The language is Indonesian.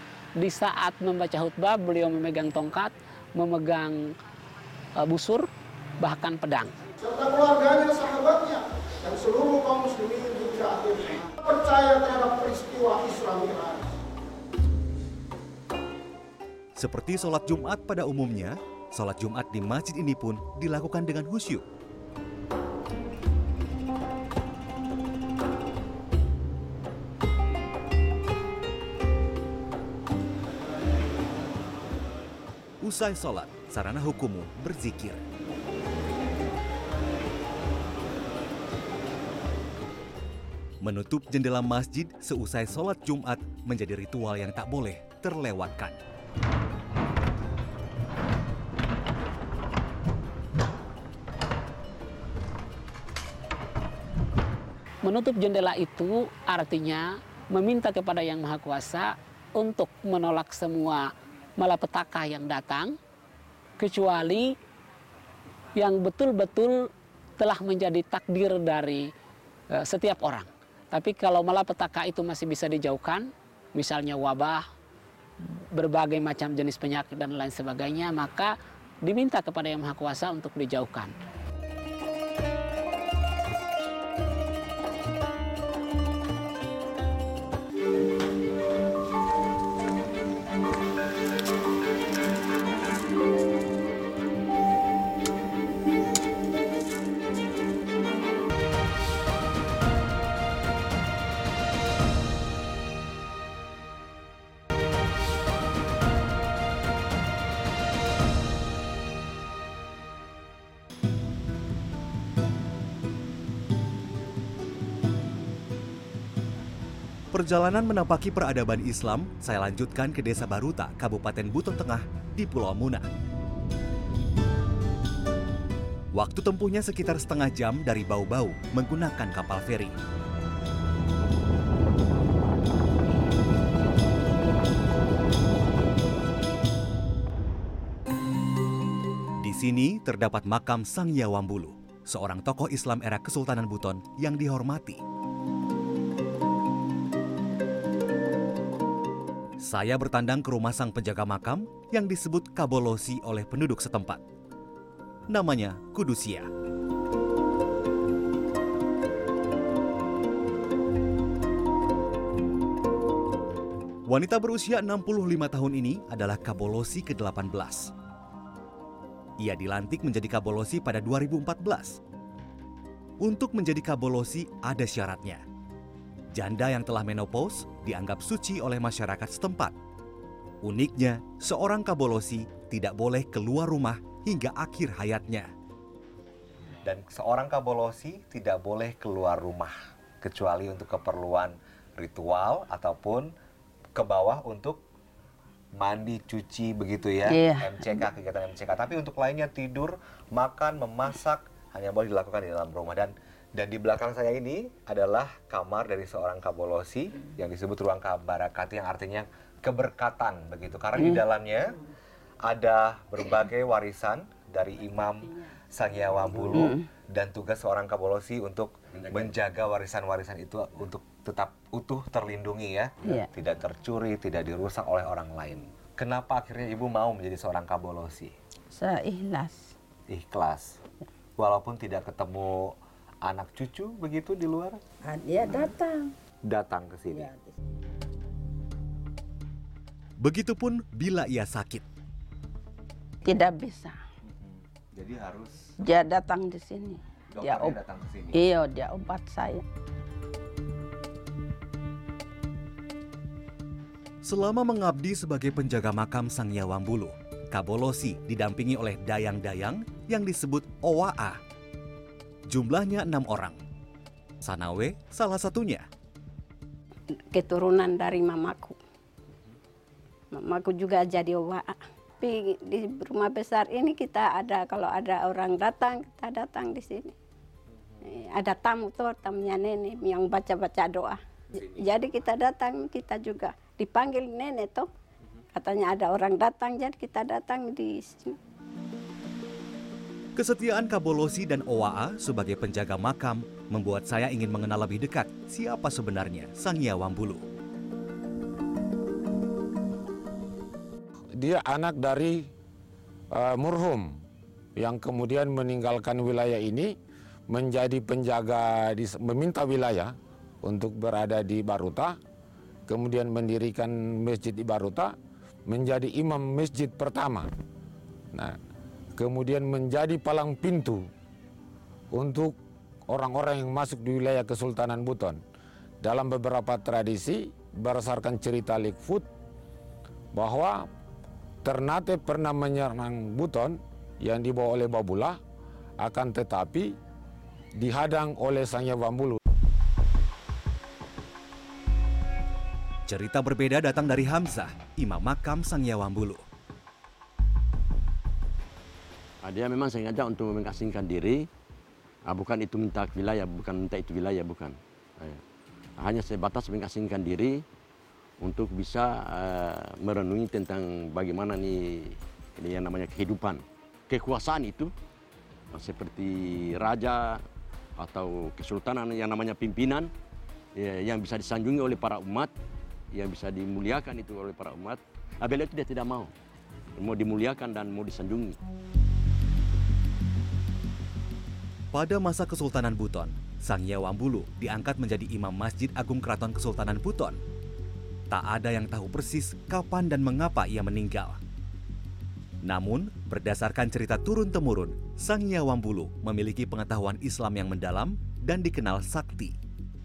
di saat membaca khutbah beliau memegang tongkat, memegang uh, busur, bahkan pedang. serta keluarganya, sahabatnya, dan seluruh kaum muslimin hingga akhirnya percaya terhadap peristiwa Isra Mi'raj. Seperti sholat Jumat pada umumnya, sholat Jumat di masjid ini pun dilakukan dengan khusyuk. Usai sholat, sarana hukumu berzikir. Menutup jendela masjid seusai sholat Jumat menjadi ritual yang tak boleh terlewatkan. Menutup jendela itu artinya meminta kepada Yang Maha Kuasa untuk menolak semua malapetaka yang datang, kecuali yang betul-betul telah menjadi takdir dari uh, setiap orang. Tapi kalau malapetaka itu masih bisa dijauhkan, misalnya wabah, berbagai macam jenis penyakit dan lain sebagainya, maka diminta kepada Yang Maha Kuasa untuk dijauhkan. Perjalanan menapaki peradaban Islam, saya lanjutkan ke Desa Baruta, Kabupaten Buton Tengah, di Pulau Muna. Waktu tempuhnya sekitar setengah jam dari Bau-Bau menggunakan kapal feri. Di sini terdapat makam Sang Yawambulu, seorang tokoh Islam era Kesultanan Buton yang dihormati. Saya bertandang ke rumah sang penjaga makam yang disebut Kabolosi oleh penduduk setempat. Namanya Kudusia. Wanita berusia 65 tahun ini adalah Kabolosi ke-18. Ia dilantik menjadi Kabolosi pada 2014. Untuk menjadi Kabolosi ada syaratnya. Janda yang telah menopause dianggap suci oleh masyarakat setempat. Uniknya, seorang Kabolosi tidak boleh keluar rumah hingga akhir hayatnya. Dan seorang kabolosi tidak boleh keluar rumah kecuali untuk keperluan ritual ataupun ke bawah untuk mandi, cuci begitu ya, Iya. MCK kegiatan MCK. Tapi untuk lainnya tidur, makan, memasak hanya boleh dilakukan di dalam rumah dan dan di belakang saya ini adalah kamar dari seorang kabolosi yang disebut ruang kabarakati yang artinya keberkatan begitu. Karena di dalamnya ada berbagai warisan dari Imam Sangyawambulu dan tugas seorang kabolosi untuk menjaga warisan-warisan itu untuk tetap utuh terlindungi ya, Iya. tidak tercuri, tidak dirusak oleh orang lain. Kenapa akhirnya ibu mau menjadi seorang kabolosi? Saya ikhlas. Ikhlas, walaupun tidak ketemu anak cucu begitu di luar, Ah, Dia datang. datang ke sini. Ya, Begitupun bila ia sakit. Tidak bisa. Jadi harus Dia datang di sini. Dia datang ke sini. Iya, dia obat saya. Selama mengabdi sebagai penjaga makam Sang Yawambulu, Kabolosi didampingi oleh dayang-dayang yang disebut Owa'a. Jumlahnya enam orang. Sanawe salah satunya. Keturunan dari mamaku. Mamaku juga jadi owa. Tapi di rumah besar ini kita ada kalau ada orang datang kita datang di sini. Eh, Ada tamu tuh tamunya nenek yang baca-baca doa. Jadi kita datang kita juga dipanggil nenek tuh. Katanya ada orang datang jadi kita datang di sini. Kesetiaan Kabolosi dan Owa'a sebagai penjaga makam membuat saya ingin mengenal lebih dekat siapa sebenarnya Sang Yawambulu. Dia anak dari uh, murhum yang kemudian meninggalkan wilayah ini menjadi penjaga di, meminta wilayah untuk berada di Baruta, kemudian mendirikan masjid di Baruta, menjadi imam masjid pertama. Nah, kemudian menjadi palang pintu untuk orang-orang yang masuk di wilayah Kesultanan Buton. Dalam beberapa tradisi berdasarkan cerita Likfoot bahwa Ternate pernah menyerang Buton yang dibawa oleh Babula akan tetapi dihadang oleh Sang Yawambulu. Cerita berbeda datang dari Hamzah, imam makam Sang Yawambulu. Dia memang sengaja untuk mengasingkan diri, ah, bukan itu minta wilayah, bukan minta itu wilayah, bukan. Eh, hanya sebatas mengasingkan diri untuk bisa eh, merenungi tentang bagaimana nih ini yang namanya kehidupan. Kekuasaan itu eh, seperti raja atau kesultanan yang namanya pimpinan ya, yang bisa disanjungi oleh para umat yang bisa dimuliakan itu oleh para umat. Abel itu dia tidak mau mau dimuliakan dan mau disanjungi Pada masa Kesultanan Buton, Sang Yawambulu diangkat menjadi Imam Masjid Agung Keraton Kesultanan Buton. Tak ada yang tahu persis kapan dan mengapa ia meninggal. Namun, berdasarkan cerita turun-temurun, Sang Yawambulu memiliki pengetahuan Islam yang mendalam dan dikenal sakti.